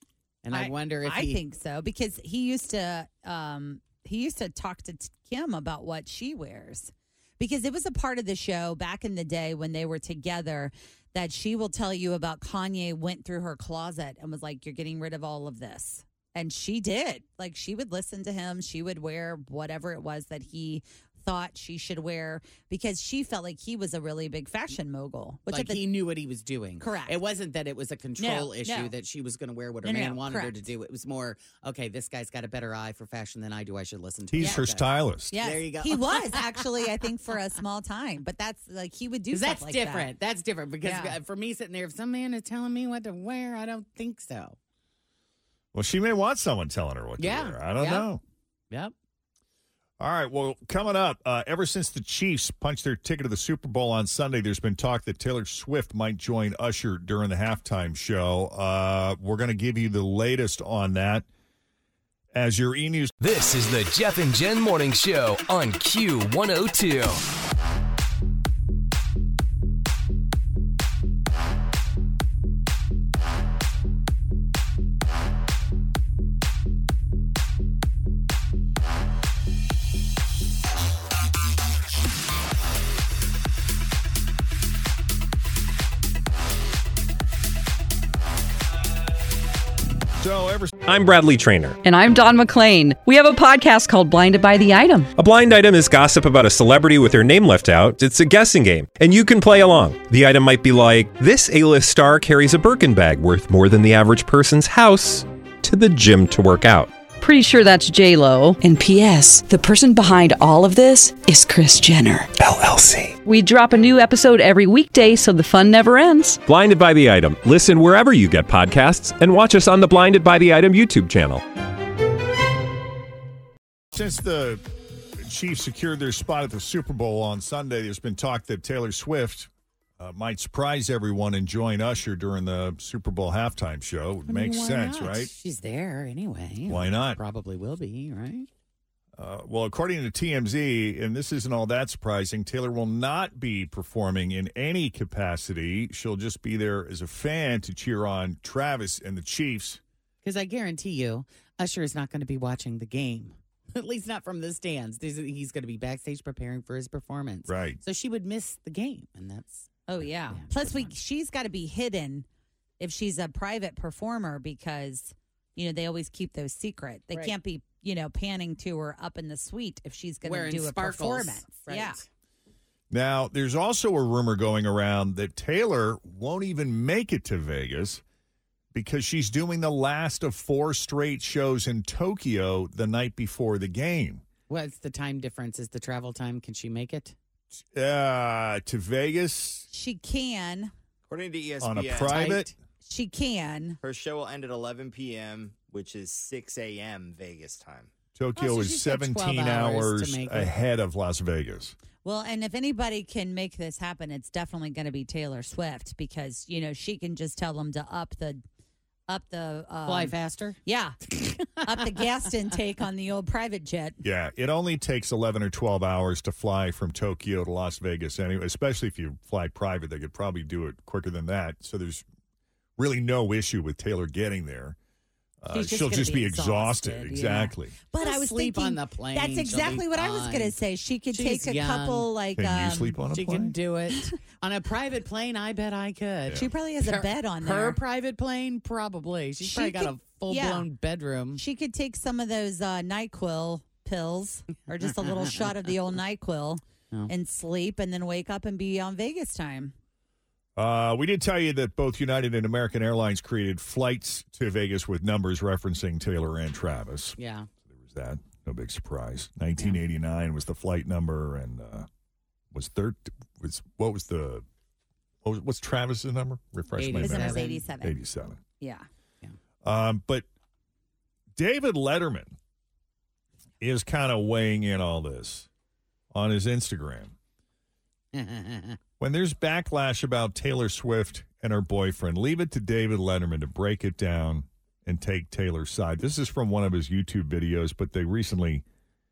And I, wonder if I he, think so because he used to um, he used to talk to t- Kim about what she wears because it was a part of the show back in the day when they were together that she will tell you about Kanye went through her closet and was like, "You're getting rid of all of this." And she did. Like she would listen to him. She would wear whatever it was that he thought she should wear because she felt like he was a really big fashion mogul. Which like at the he knew what he was doing. Correct. It wasn't that it was a control No, issue no. that she was going to wear what her No, no, man no, wanted her to correct. do. It was more, okay, this guy's got a better eye for fashion than I do. I should listen to He's him. her Okay. stylist. Yes, There you go. He was actually, I think, for a small time, but that's like he would do. 'Cause stuff that's like that. different. That's different because Yeah. uh, for me sitting there, if some man is telling me what to wear, I don't think so. Well, she may want someone telling her what Yeah. to wear. I don't Yep. know. Yep. All right. Well, coming up, uh, ever since the Chiefs punched their ticket to the Super Bowl on Sunday, there's been talk that Taylor Swift might join Usher during the halftime show. Uh, we're going to give you the latest on that as your e news. This is the Jeff and Jen Morning Show on Q102. So, ever I'm Bradley Trainer. And I'm Don McClain. We have a podcast called Blinded by the Item. A blind item is gossip about a celebrity with their name left out. It's a guessing game, and you can play along. The item might be like this A-list star carries a Birkin bag worth more than the average person's house to the gym to work out. Pretty sure that's J Lo. And P.S. The person behind all of this is Chris Jenner LLC. We drop a new episode every weekday, so the fun never ends. Blinded by the item. Listen wherever you get podcasts, and watch us on the Blinded by the Item YouTube channel. Since the Chiefs secured their spot at the Super Bowl on Sunday, there's been talk that Taylor Swift uh, might surprise everyone and join Usher during the Super Bowl halftime show. Would I make mean, why sense, not? right? She's there anyway. Why not? Probably will be, right? Uh, well, according to TMZ, and this isn't all that surprising, Taylor will not be performing in any capacity. She'll just be there as a fan to cheer on Travis and the Chiefs. Because I guarantee you, Usher is not going to be watching the game. At least not from the stands. These- He's going to be backstage preparing for his performance. Right. So she would miss the game, and that's Oh yeah. Plus, we she's got to be hidden if she's a private performer because you know they always keep those secret. They Right. can't be you know panning to her up in the suite if she's going to wearing do a sparkles. performance. Right. Yeah. Now, there's also a rumor going around that Taylor won't even make it to Vegas because she's doing the last of four straight shows in Tokyo the night before the game. What's the time difference? Is the travel time? Can she make it? Uh, to Vegas She can. According to ESPN, on a private. She can. her show will end at 11 p.m., which is 6 a.m. Vegas time. Tokyo Oh, so is she's got 12 17 hours to hours, make it. ahead of Las Vegas. Well, and if anybody can make this happen, it's definitely going to be Taylor Swift because you know she can just tell them to up the up the um, Fly faster? Yeah, up the gas intake on the old private jet. Yeah, it only takes 11 or 12 hours to fly from Tokyo to Las Vegas anyway, especially if you fly private. They could probably do it quicker than that. So there's really no issue with Taylor getting there. Uh, She's just she'll gonna just be be exhausted. exhausted, yeah. Exactly. But She'll I was sleep thinking on the plane. That's She'll exactly be what I was going to fine. say. She could She's take a young. couple like Can um, you sleep on a she plane? can do it on a private plane. I bet I could. She probably has a Her- bed on Her there. private plane, probably. She's She probably got a could- full blown bedroom. She could take some of those uh, Nyquil pills or just a little shot of the old Nyquil Yeah. and sleep, and then wake up and be on Vegas time. Uh, we did tell you that both United and American Airlines created flights to Vegas with numbers referencing Taylor and Travis. Yeah. was that. No big surprise. 1989 was the flight number, and uh, was third was what was the what was, what's Travis's number? Refresh my His memory. number's 87. 87. Yeah. Um, but David Letterman is kind of weighing in all this on his Instagram. When there's backlash about Taylor Swift and her boyfriend, leave it to David Letterman to break it down and take Taylor's side. This is from one of his YouTube videos, but they recently